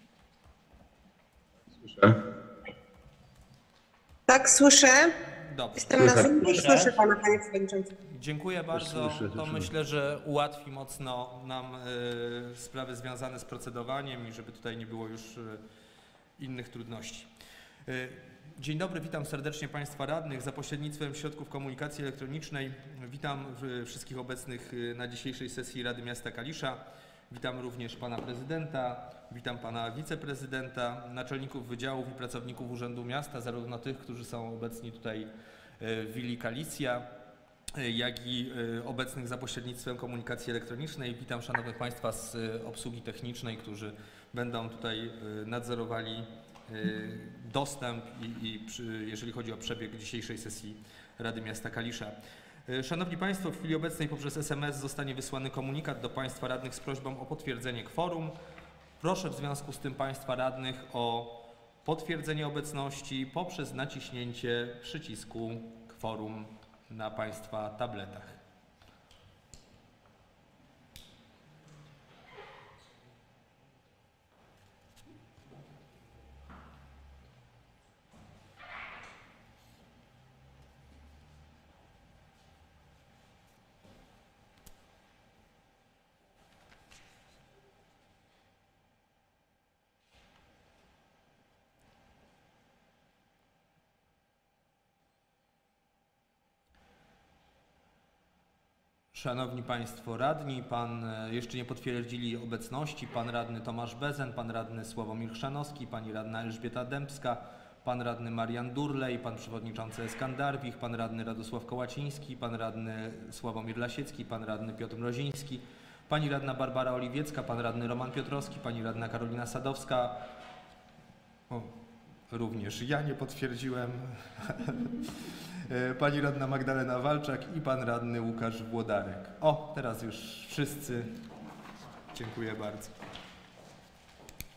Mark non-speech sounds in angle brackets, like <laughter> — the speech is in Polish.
Słyszę. Tak, słyszę. Dobrze. Jestem na Słyszę. Słyszę Pana, Panie Przewodniczący. Dziękuję bardzo. słyszę, to myślę, że ułatwi mocno nam e, sprawy związane z procedowaniem i żeby tutaj nie było już e, innych trudności. E, Dzień dobry, witam serdecznie Państwa radnych. Za pośrednictwem środków komunikacji elektronicznej witam w- wszystkich obecnych na dzisiejszej sesji Rady Miasta Kalisza. Witam również Pana Prezydenta, witam Pana Wiceprezydenta, naczelników wydziałów i pracowników Urzędu Miasta, zarówno tych, którzy są obecni tutaj e, w Willi Kalicja, e, jak i e, obecnych za pośrednictwem komunikacji elektronicznej. Witam Szanownych Państwa z obsługi technicznej, którzy będą tutaj nadzorowali dostęp i, i przy, jeżeli chodzi o przebieg dzisiejszej sesji Rady Miasta Kalisza. E, Szanowni Państwo, w chwili obecnej poprzez SMS zostanie wysłany komunikat do Państwa radnych z prośbą o potwierdzenie kworum. Proszę w związku z tym Państwa radnych o potwierdzenie obecności poprzez naciśnięcie przycisku kworum na Państwa tabletach. Szanowni Państwo radni, Pan e, jeszcze nie potwierdzili obecności, Pan radny Tomasz Bezen, Pan radny Sławomir Chrzanowski, Pani radna Elżbieta Dębska, Pan radny Marian Durlej, Pan przewodniczący Eskandarwich, Pan radny Radosław Kołaciński, Pan radny Sławomir Lasiecki, Pan radny Piotr Mroziński, Pani radna Barbara Oliwiecka, Pan radny Roman Piotrowski, Pani radna Karolina Sadowska. O, również ja nie potwierdziłem. <laughs> E, Pani radna Magdalena Walczak i pan radny Łukasz Włodarek. O, teraz już wszyscy. Dziękuję bardzo.